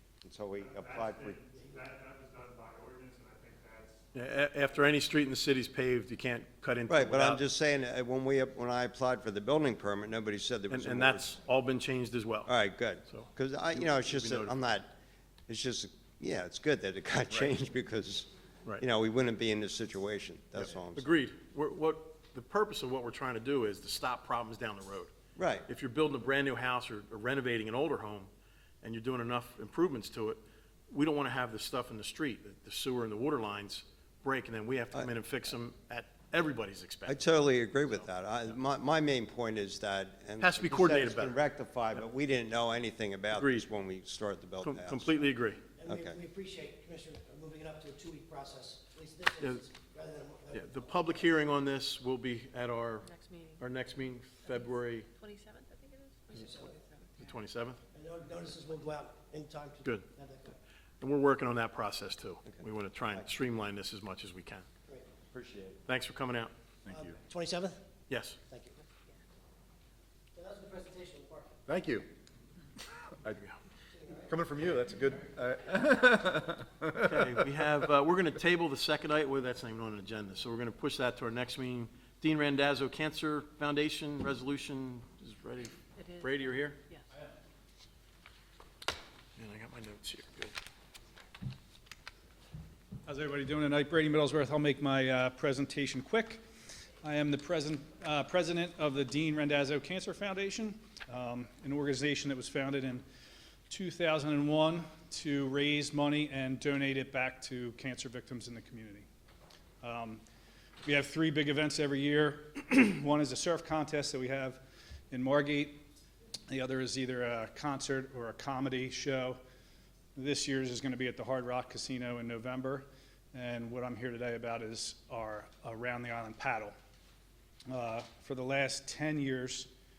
until we That- that's applied for. been- That, that was done by ordinance, and I think that's Yeah, a- After any street in the city's paved, you can't cut into it Right, but I'm without- just saying, uh, when we, when I applied for the building permit, nobody said there was And, a and moratorium. that's all been changed as well. All right, good. So- Because I, you know, it's just we that noted. I'm not, it's just, yeah, it's good that it got changed because, Right. you know, we wouldn't be in this situation. That's all I'm saying. Agreed. We're, what, the purpose of what we're trying to do is to stop problems down the road. Right. If you're building a brand-new house or or renovating an older home, and you're doing enough improvements to it, we don't want to have the stuff in the street, the- the sewer and the water lines break, and then we have to come in and fix them at everybody's I expense. totally agree with that. I, my, my main point is that, and. Has to be you said coordinated It's been better. rectified, but we didn't know anything about Agreed. this when we started the building. Com- Completely agree. And Okay. we, we appreciate, Commissioner, uh, moving it up to a two-week process, at least in this Yeah. instance, rather than. uh, Yeah, the public hearing on this will be at our, Next meeting. our next meeting, February 27th, I think it is? the 27th. And no- notices will go out in time to. Good. have that go. And we're working on that process, too. We want to try and streamline this as much as we can. Great. Appreciate it. Thanks for coming out. Thank you. Twenty-seventh? Yes. Thank you. So that was the presentation, of the park. Thank you. I- Coming from you, that's a good, uh, Okay, we have, uh, we're going to table the second item, well, that's not even on an agenda, so we're going to push that to our next meeting. Dean Randazzo Cancer Foundation Resolution is ready. It is. Brady, you're here? Yes. And I got my notes here, good. How's everybody doing tonight? Brady Middlesworth. I'll make my uh, presentation quick. I am the present, uh, president of the Dean Rendazzo Cancer Foundation, um, an organization that was founded in 2001 to raise money and donate it back to cancer victims in the community. Um, We have three big events every year. One is a surf contest that we have in Margate. The other is either a concert or a comedy show. This year's is going to be at the Hard Rock Casino in November, and what I'm here today about is our Around the Island paddle. Uh, For the last 10 years,